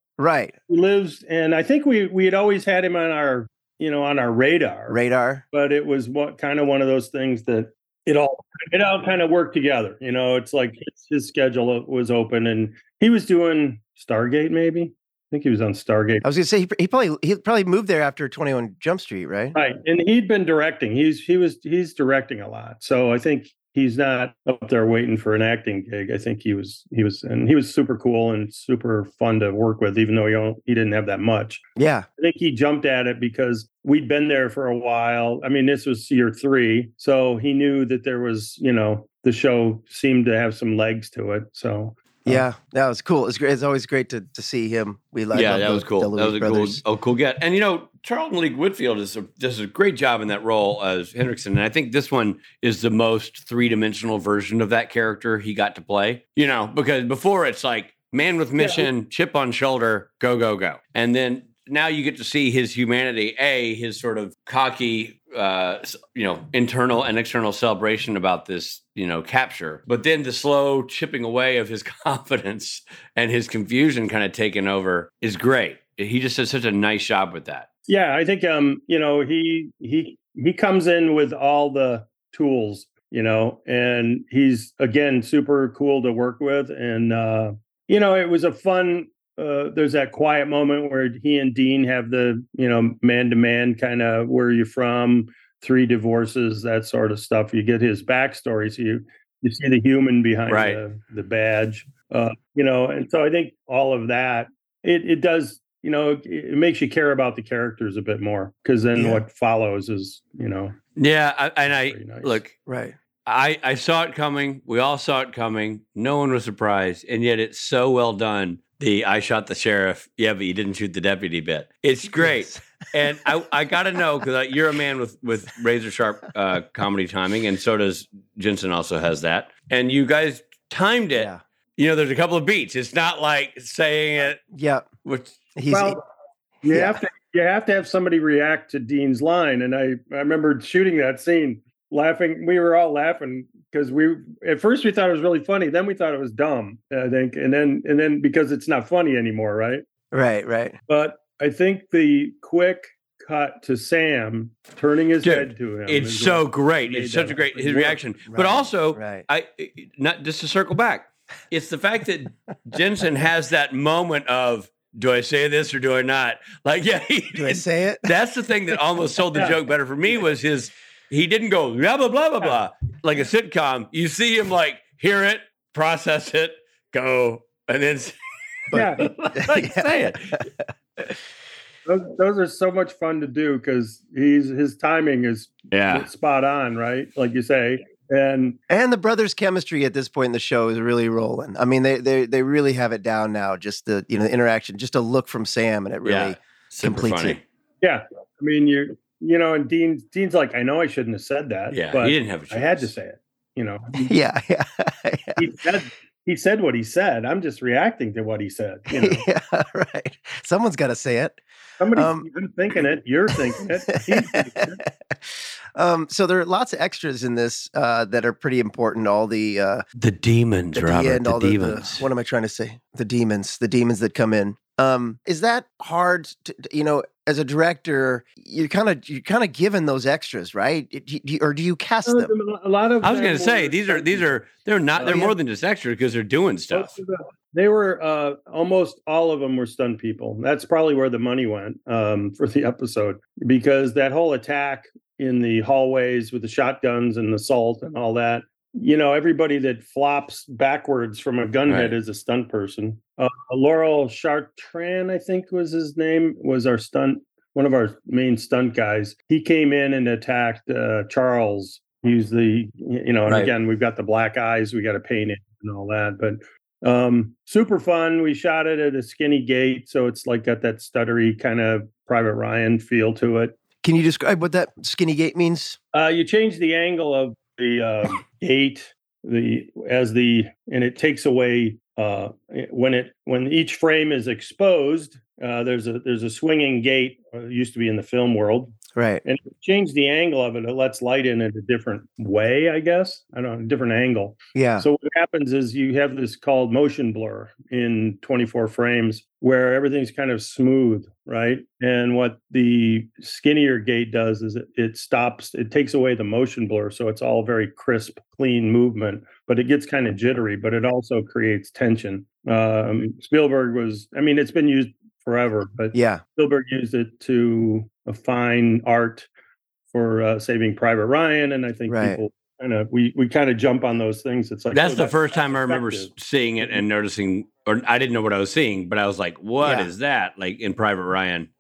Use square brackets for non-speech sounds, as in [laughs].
Right. He lives, and I think we we had always had him on our you know on our radar, Radar. but it was what kind of one of those things that it all it all kind of worked together. You know, it's like his, his schedule was open, and he was doing Stargate. Maybe I think he was on Stargate. I was gonna say he, he probably he probably moved there after 21 Jump Street, right? Right. And he'd been directing. He's he was he's directing a lot. So I think he's not up there waiting for an acting gig. I think he was he was and he was super cool and super fun to work with, even though he don't, he didn't have that much. Yeah. I think he jumped at it because we'd been there for a while. I mean, this was year three. So he knew that there was, you know, the show seemed to have some legs to it. So Oh. Yeah. That was cool. It's great. It's always great to, to see him. We love yeah, love that the- was cool. the That was Luis a brothers. cool, oh, cool get. And you know, Charlton League Whitfield is a, does a great job in that role as Hendrickson, and I think this one is the most three dimensional version of that character he got to play. You know, because before it's like man with mission, chip on shoulder, go go go, and then now you get to see his humanity. A his sort of cocky. Uh, s- you know, internal and external celebration about this, you know, capture, but then the slow chipping away of his [laughs] confidence and his confusion kind of taken over is great. He just does such a nice job with that. Yeah, I think um, you know, he he he comes in with all the tools, you know, and he's again super cool to work with. And uh, you know, it was a fun uh there's that quiet moment where he and Dean have the, you know, man to man kind of where you're from, three divorces, that sort of stuff. You get his backstory. So you you see the human behind Right. the, the badge. Uh, you know, and so I think all of that it it does you know it, it makes you care about the characters a bit more because then Yeah. what follows is you know Yeah, I, and I pretty nice. look, Right. I I saw it coming. We all saw it coming. No one was surprised, and yet it's so well done. The I shot the sheriff. Yeah, but you didn't shoot the deputy bit. It's great. Yes. and I, I gotta know because you're a man with with razor sharp uh, comedy timing, and so does Jensen. Also has that, and you guys timed it. Yeah. You know, there's a couple of beats. It's not like saying it, Yeah. which He's e, well you yeah. have to you have to have somebody react to dean's line and i i remember shooting that scene laughing we were all laughing because we at first we thought it was really funny then we thought it was dumb i think and then and then because it's not funny anymore right right, right. but i think the quick cut to sam turning his Dude, head to him It's is so what- great. made It's such that a great his work. reaction. Right, But also, right. I not just to circle back, it's the fact that Jensen has that moment of do I say this or do I not? Like, yeah, he, Do I say it? that's the thing that almost sold the Yeah. joke better for me was his he didn't go blah blah blah blah blah like a sitcom. You see him like hear it, process it, go, and then say- yeah [laughs] like say it. Those, those are so much fun to do because he's his timing is Yeah. spot on, right? Like you say, and And the brothers' chemistry at this point in the show is really rolling. I mean, they they they really have it down now. Just the you know the interaction, just a look from Sam, and it really Yeah. Super Completes funny. it. I mean, you you know, and Dean Dean's like, I know I shouldn't have said that, Yeah. but he didn't have a choice. I had to say it. [laughs] You know, yeah, [laughs] yeah, yeah. he said he said what he said. I'm just reacting to what he said. [laughs] You know, [laughs] yeah, right. Someone's got to say it. somebody's Um, even thinking it. You're thinking [laughs] it. He's thinking it. [laughs] um, so there are lots of extras in this uh, that are pretty important. All the uh, The demons, at Robert. the end, the all the, the- demons. what am I trying to say? The demons, the demons that come in. Um, is that hard? To, to- you know, as a director, you're kind of you're kind of given those extras, right? Do you- or do you cast Some of them? them- A lot of I was them going to say were- these are these are they're not Oh, they're yeah. more than just extra because they're doing stuff. Most of the- They were uh, almost all of them were stunt people. That's probably where the money went um, for the episode because that whole attack in the hallways with the shotguns and the salt and all that. You know, everybody that flops backwards from a gun Right. head is a stunt person. Uh, Laurel Chartran, I think was his name, was our stunt one of our main stunt guys. He came in and attacked uh, Charles. He's the you know, and Right. again, we've got the black eyes, we got to paint it and all that, but um super fun we shot it at a skinny gate so it's like got that stuttery kind of private ryan feel to it Can you describe what that skinny gate means? uh you change the angle of the uh, gate the as the and it takes away uh it- when it when each frame is exposed uh there's a there's a swinging gate uh, it used to be in the film world Right. And if you change the angle of it, it lets light in at a different way, I guess. I don't know, different angle. Yeah. So what happens is you have this called motion blur in 24 frames where everything's kind of smooth, right? And what the skinnier gate does is it, it stops, it takes away the motion blur. So it's all very crisp, clean movement, but it gets kind of jittery, but it also creates tension. Um, Spielberg was, I mean, it's been used forever, but yeah. Spielberg used it to a fine art for uh, saving Private Ryan. And I think Right. people kind of, we, we kind of jump on those things. It's like, That's oh, the first time I remember s- effective. seeing it and noticing, or I didn't know what I was seeing, but I was like, "What is Yeah. that?" Like in Private Ryan.